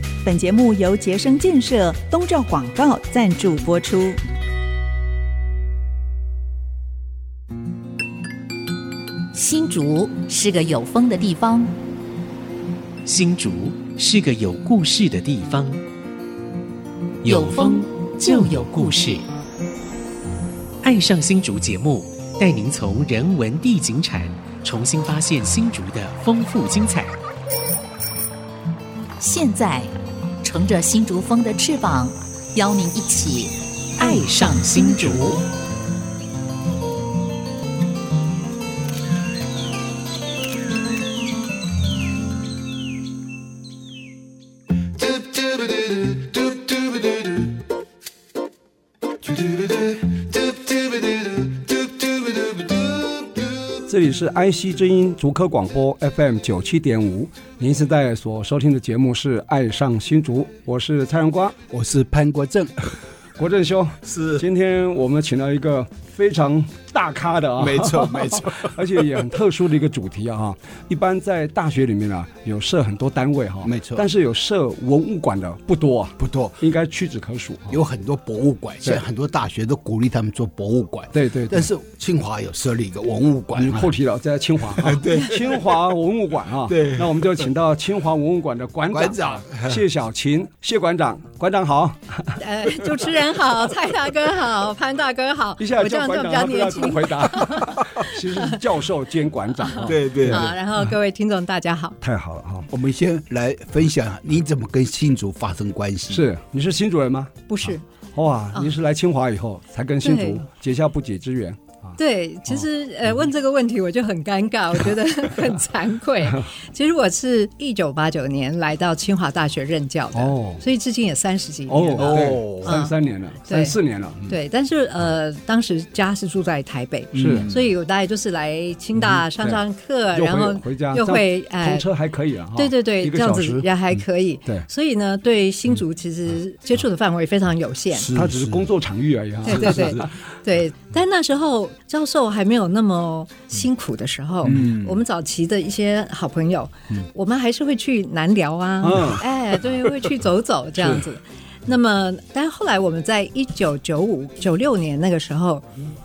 本节目由杰生建设东照广告赞助播出。新竹是个有风的地方，新竹是个有故事的地方，有风就有故事。爱上新竹节目带您从人文地景产重新发现新竹的丰富精彩。现在，乘着新竹风的翅膀，邀您一起爱上新竹。这里是 IC 之音竹科广播 FM 九七点五，您现在所收听的节目是《爱上新竹》，我是蔡阳瓜，我是潘国正，国正兄。是今天我们请到一个非常大咖的啊，没错没错， 而且也很特殊的一个主题啊。一般在大学里面啊，有设很多单位哈、没错但是有设文物馆的不多啊，不错，应该屈指可数、啊。有很多博物馆，现在很多大学都鼓励他们做博物馆，对对对但是清华有设立一个文物馆你嘛，后提了，在清华 啊，对，清华文物馆啊，对那我们就请到清华文物馆的馆馆长 谢小琴，谢馆长，馆长好，呃，主持人好，蔡大哥好，潘大哥好， 一下我这叫样馆就长，比他不知道较年怎么轻回答， 其实是教授兼馆长啊，，对对啊。然后各位听众大家好，太好了哦哈，我们先来分享你怎么跟新竹发生关系。，是，你是新主人吗？不是，哇，啊你是来清华以后才跟新竹对结下不解之缘啊？嗯对，其实呃问这个问题我就很尴尬，我觉得很惭 愧。其实我是一九八九年来到清华大学任教的，哦所以至今也三十几年了。哦，哦对，三三年了，嗯对三四年了，嗯对，但是呃，当时家是住在台北，是所以我大概就是来清大上上课，嗯又嗯然后回回家，又这样会哎通车还可以啊，哈对对对，一这个样小子时嗯也还可以。对所以呢，对新竹其实接触的范围非常有限。是他只是工作场域而已啊。对对对对，但那时候教授还没有那么辛苦的时候，嗯我们早期的一些好朋友，我们还是会去南寮啊，嗯 哎，对，会去走走这样子。那么，但后来我们在一九九五九六年那个时候，嗯